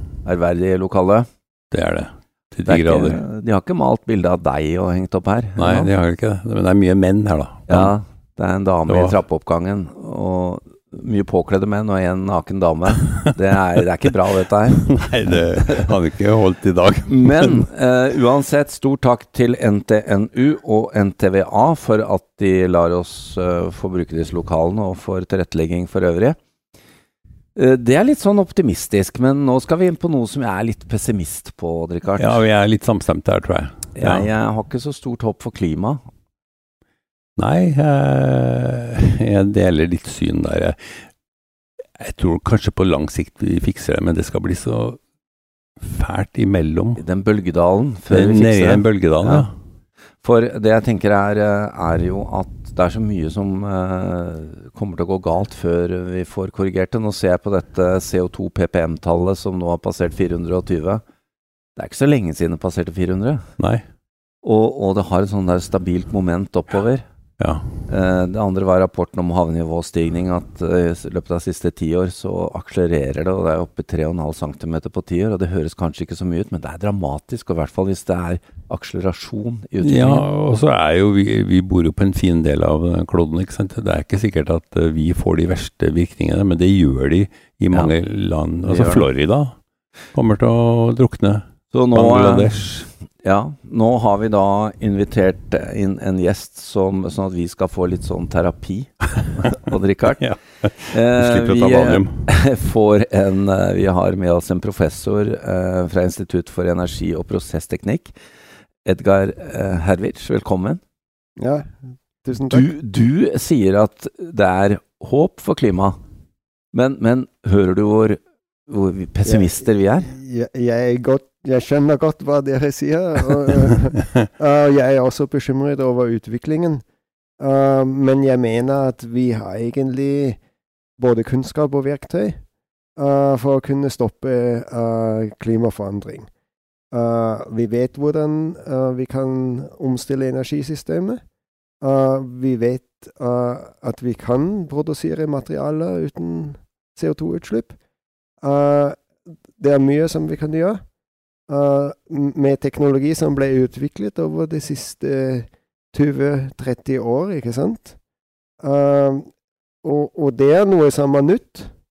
Ærverdig lokale. Det er det. Til Det de er grader. de har ikke malt bilde av deg og hengt opp her? Nei, de har ikke det. Men det er mye menn her, da. Ja, det er en dame var- i trappeoppgangen, og mye påkledde menn og en naken dame. Det er, det er ikke bra, dette her. Nei, det hadde ikke holdt i dag. Men uh, uansett, stor takk til NTNU og NTVA for at de lar oss uh, få bruke disse lokalene, og for tilrettelegging for øvrig. Uh, det er litt sånn optimistisk, men nå skal vi inn på noe som jeg er litt pessimist på, Odd-Rikard. Ja, vi er litt samstemte her, tror jeg. Ja. jeg, jeg har ikke så stort håp for klima. Nei, jeg, deler litt syn der. Jeg, tror kanskje på lang sikt vi fikser det, men det skal bli så fælt imellom. I den bølgedalen før vi fikser det. det. bølgedal, Ja. ja. For det jeg tenker er, er jo at det er så mye som uh, kommer til å gå galt før vi får korrigert det. Nå ser jeg på dette CO2 PPM-tallet som nå har passert 420. Det er ikke så lenge siden det passerte 400. Nei. Og, og det har et sånn der stabilt moment oppover. Ja. Eh, det andre var rapporten om havnivåstigning. At eh, i løpet av de siste ti år så akselererer det, og det er oppe i 3,5 cm på ti år. Og det høres kanskje ikke så mye ut, men det er dramatisk. Og i hvert fall hvis det er akselerasjon i Ja, og så er jo vi, vi bor jo på en fin del av eh, kloden, ikke sant. Det er ikke sikkert at vi får de verste virkningene, men det gjør de i mange land. de Altså. Florida kommer til å drukne. Så nå, Bangladesh. Ja, nå har vi da invitert inn en gjest som, sånn at vi skal få litt sånn terapi. Odd-Rikard. Ja. Eh, vi eh, får en eh, Vi har med oss en professor eh, fra Institutt for energi- og prosessteknikk. Edgar eh, Herwitz, velkommen. Ja, tusen takk. Du, du sier at det er håp for klimaet, men, men hører du hvor, hvor vi- pessimister vi er? Jeg, jeg, godt, jeg skjønner godt hva dere sier, og og jeg er også bekymret over utviklingen. Uh, men jeg mener at vi har egentlig både kunnskap og verktøy uh, for å kunne stoppe uh, klimaforandring. Vi vet hvordan vi kan omstille energisystemet. Vi vet at vi kan produsere materialer uten CO2-utslipp. Uh, det er mye som vi kan gjøre uh, med teknologi som ble utviklet over de siste 20-30 år, ikke sant? Uh, og, og det er noe som er nytt.